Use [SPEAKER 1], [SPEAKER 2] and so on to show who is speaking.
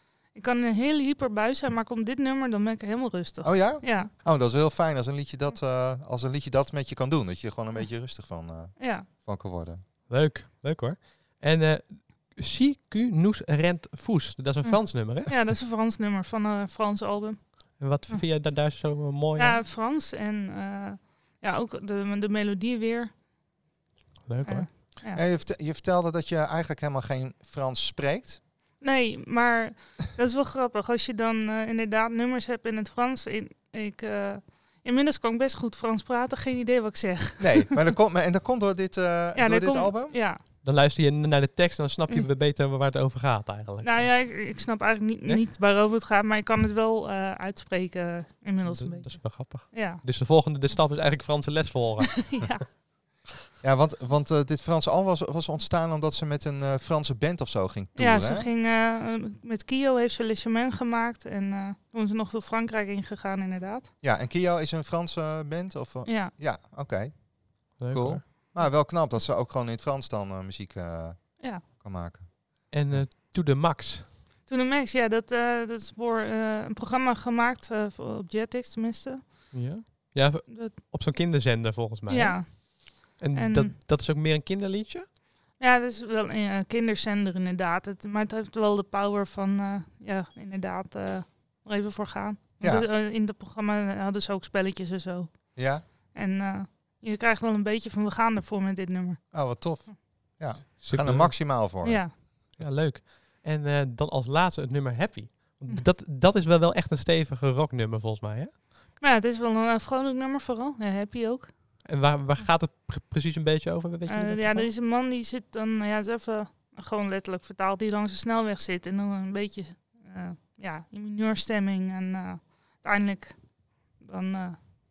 [SPEAKER 1] ik kan een hele hyperbui zijn, maar komt dit nummer, dan ben ik helemaal rustig.
[SPEAKER 2] Oh ja?
[SPEAKER 1] Ja,
[SPEAKER 2] Oh, dat is heel fijn als een, liedje dat, eh, als een liedje dat met je kan doen. Dat je er gewoon een beetje rustig van, eh,
[SPEAKER 1] ja.
[SPEAKER 2] van kan worden.
[SPEAKER 3] Leuk, leuk hoor. En eh Si Q Nous Rent Fous. Dat is een
[SPEAKER 1] Hm.
[SPEAKER 3] Frans nummer, hè?
[SPEAKER 1] ja, dat is een Frans nummer van een Frans album.
[SPEAKER 3] En wat
[SPEAKER 1] Hm.
[SPEAKER 3] vind jij daar, daar zo eh,
[SPEAKER 2] Oh,
[SPEAKER 3] mooi aan?
[SPEAKER 1] Ja, Frans en eh, ja, ook de, de melodie weer.
[SPEAKER 3] Leuk hoor.
[SPEAKER 1] Ja. Ja.
[SPEAKER 2] En je, verte- je vertelde dat je eigenlijk helemaal geen Frans spreekt.
[SPEAKER 1] Nee, maar dat is wel grappig. Als je dan eh, inderdaad nummers hebt in het Frans. In, ik, eh, inmiddels kan ik best goed Frans praten. Geen idee wat ik zeg.
[SPEAKER 2] Nee, maar dat komt, maar- en dat komt door dit, eh, door
[SPEAKER 1] dan
[SPEAKER 2] dit
[SPEAKER 1] kom-
[SPEAKER 2] album?
[SPEAKER 1] Ja.
[SPEAKER 3] Dan luister je n- naar de tekst en dan snap je
[SPEAKER 1] Mm.
[SPEAKER 3] weer beter waar het over gaat eigenlijk.
[SPEAKER 1] Nou ja, ik, ik snap eigenlijk niet,
[SPEAKER 3] Nee?
[SPEAKER 1] niet waarover het gaat. Maar ik kan het wel eh, uitspreken inmiddels
[SPEAKER 3] D-
[SPEAKER 1] een
[SPEAKER 3] dat
[SPEAKER 1] beetje.
[SPEAKER 3] is wel grappig.
[SPEAKER 1] Ja.
[SPEAKER 3] Dus de volgende de stap is eigenlijk Franse les volgen.
[SPEAKER 1] ja.
[SPEAKER 2] Ja, want, want eh, dit Franse album was, was ontstaan omdat ze met een eh, Franse band of zo ging toeren.
[SPEAKER 1] ja, ze
[SPEAKER 2] hè?
[SPEAKER 1] ging eh, met Kio heeft ze logement gemaakt. En eh, toen is ze nog door Frankrijk ingegaan inderdaad.
[SPEAKER 2] ja, en Kio is een Franse band? Of,
[SPEAKER 3] Oh.
[SPEAKER 2] eh,
[SPEAKER 1] Ja,
[SPEAKER 2] Ja, oké.
[SPEAKER 3] Leuk
[SPEAKER 2] Cool.
[SPEAKER 3] hoor.
[SPEAKER 2] Maar wel knap dat ze ook gewoon in het Frans dan eh, muziek eh,
[SPEAKER 1] ja.
[SPEAKER 2] kan maken.
[SPEAKER 3] En eh, To The Max.
[SPEAKER 1] Toen de Max, ja, dat, eh, dat is voor eh, een programma gemaakt eh, voor- op Jetix tenminste.
[SPEAKER 3] Ja, ja v-
[SPEAKER 1] Dat,
[SPEAKER 3] op zo'n kinderzender volgens mij. hè?
[SPEAKER 1] ja.
[SPEAKER 3] En,
[SPEAKER 1] en-
[SPEAKER 3] dat, dat is ook meer een kinderliedje?
[SPEAKER 1] Ja, dat is wel een eh, kinderzender inderdaad. Het, maar het heeft wel de power van, eh, ja, inderdaad, eh er even voor gaan. Want
[SPEAKER 2] Ja.
[SPEAKER 1] het, eh, in het programma hadden ze ook spelletjes en zo.
[SPEAKER 2] Ja?
[SPEAKER 1] En eh, je krijgt wel een beetje van, we gaan ervoor met dit nummer.
[SPEAKER 2] Oh, wat tof. Ze gaan
[SPEAKER 3] Super.
[SPEAKER 2] er maximaal voor.
[SPEAKER 1] Ja,
[SPEAKER 3] Ja, leuk. En eh, dan als laatste het nummer Happy. Want
[SPEAKER 1] Hm.
[SPEAKER 3] Dat, dat is wel, wel echt een stevige rocknummer volgens mij. Hè?
[SPEAKER 1] maar ja, het is wel een eh, vrolijk nummer vooral. Ja, happy ook.
[SPEAKER 3] En waar, waar gaat het pre- precies een beetje over? Weet je
[SPEAKER 1] Eh,
[SPEAKER 3] dat
[SPEAKER 1] ja, er
[SPEAKER 3] toevallig?
[SPEAKER 1] is een man die zit dan, ja, is even gewoon letterlijk vertaald, die langs de snelweg zit. En dan een beetje, eh, ja, in mineurstemming. En eh, uiteindelijk dan... eh,